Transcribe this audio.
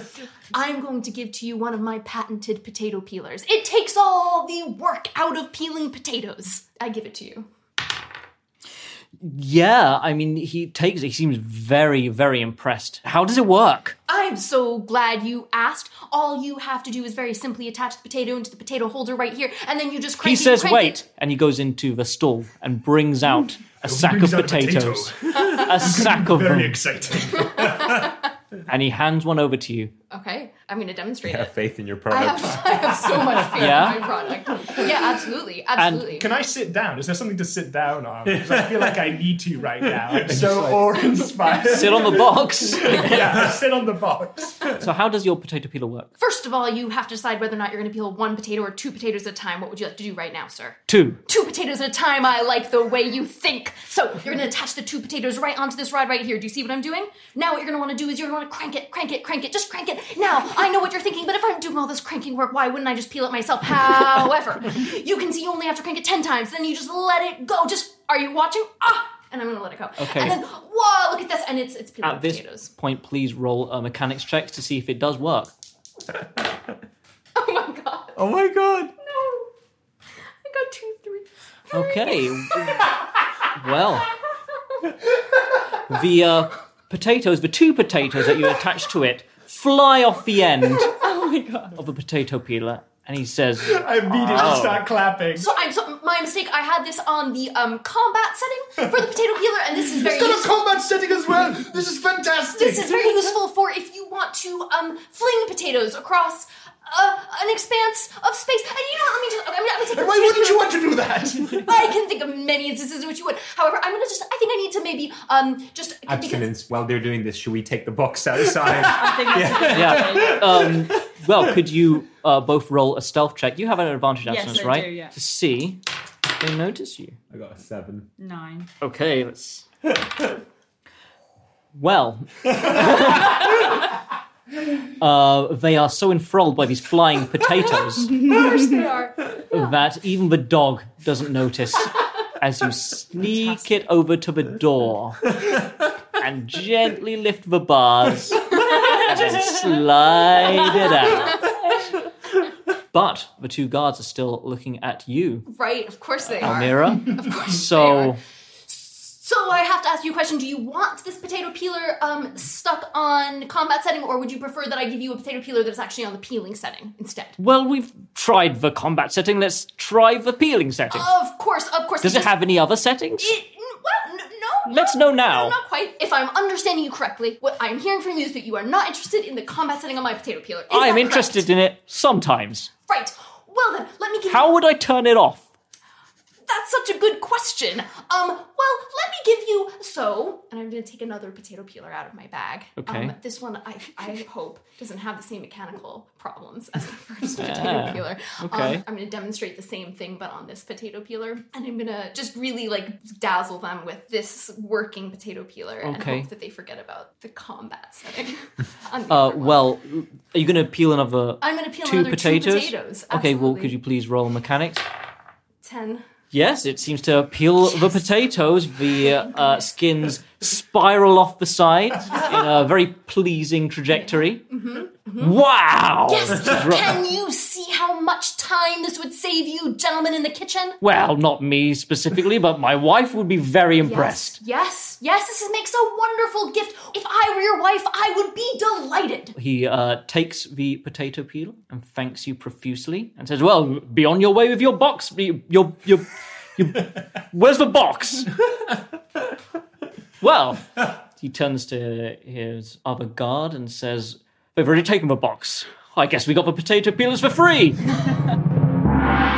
I'm going to give to you one of my patented potato peelers. It takes all the work out of peeling potatoes. I give it to you. yeah, I mean, he takes it. He seems very, very impressed. How does it work? I'm so glad you asked. All you have to do is very simply attach the potato into the potato holder right here, and then you just crank he it, says, crank "Wait," and he goes into the stall and brings out a sack brings out of a potato. potatoes, a sack of Very them, exciting. and he hands one over to you. It. Okay, I'm going to demonstrate it. faith in your I have, I have so much faith Yeah? in my product. Yeah, absolutely, absolutely. Can I sit down? Is there something to sit down on? 'Cause I feel like I need to right now. I'm so awe-inspired. Sit on the box. yeah, sit on the box. so, how does your potato peeler work? First of all, you have to decide whether or not you're going to peel one potato or two potatoes at a time. What would you like to do right now, sir? Two. Two potatoes at a time. I like the way you think. So you're going to attach the two potatoes right onto this rod right here. Do you see what I'm doing? Now what you're going to want to do is you're going to want to crank it, crank it, crank it, just crank it. Now I know what you're thinking, but if I'm doing all this cranking work, why wouldn't I just peel it myself? However, you can see you only have to crank it ten times. Then you just let it go. Just are you watching? Ah, and I'm going to let it go. Okay. And then whoa, look at this, and it's it's peeling At this potatoes. point, please roll a mechanics check to see if it does work. Oh my god. Oh my god! No. I got two, three. Okay. well, the uh, potatoes, the two potatoes that you attach to it, fly off the end Oh my god. of a potato peeler, and he says, I immediately start clapping. So I'm so my mistake. I had this on the um, combat setting for the potato peeler, and this is very Got a useful. combat setting as well. This is fantastic. This is very useful for if you want to um, fling potatoes across uh, an expanse of space. And you know, what, let me just. Okay, I'm, gonna- I'm gonna take Why wouldn't you want to do that? I can think of many instances in which you would. However, I'm gonna just. I think I need to maybe um just because Abstinence. While they're doing this, should we take the box outside? I think that's a good "Yeah." idea. Um, well, could you uh, both roll a stealth check? You have an advantage, Yes, abstinence, I right? do, yeah. To see if they notice you. I got a seven. Nine. Okay, let's. well. uh, they are so enthralled by these flying potatoes they are. that even the dog doesn't notice as you sneak it over to the door and gently lift the bars and then slide it out. But the two guards are still looking at you, Right, of course they are. Almira. they So, are. So I have to ask you a question. Do you want this potato peeler um, stuck on combat setting, or would you prefer that I give you a potato peeler that's actually on the peeling setting instead? well, we've tried the combat setting. Let's try the peeling setting. Oh, Of course, of course. Does it because have any other settings? It, n- well, n- no. Let's no, know now. No, not quite. If I'm understanding you correctly, what I'm hearing from you is that you are not interested in the combat setting on my potato peeler. Is that I'm correct? interested in it sometimes. Right. Well then, let me give How you. would I turn it off? That's such a good question. Um. Well, let me give you. So, and I'm going to take another potato peeler out of my bag. Okay. Um, this one, I I hope doesn't have the same mechanical problems as the first potato peeler. okay. Um, I'm going to demonstrate the same thing, but on this potato peeler, and I'm going to just really like dazzle them with this working potato peeler, and Okay. hope that they forget about the combat setting. Um, on the Uh, other one. well, are you going to peel another I'm going to peel two another potatoes? two potatoes. Okay, well, absolutely. could you please roll mechanics? ten? Yes, it seems to peel the potatoes. The uh, skins spiral off the side in a very pleasing trajectory. Mhm, Wow! Yes! Dro- Can you see how much time this would save you, gentlemen in the kitchen? Well, not me specifically, but my wife would be very impressed. Yes, yes, this is, makes a wonderful gift. If I were your wife, I would be delighted. He uh, takes the potato peel and thanks you profusely and says, "Well, be on your way with your box. Your your your, your- where's the box?" well, he turns to his other guard and says, "They've already taken the box. I guess we got the potato peelers for free."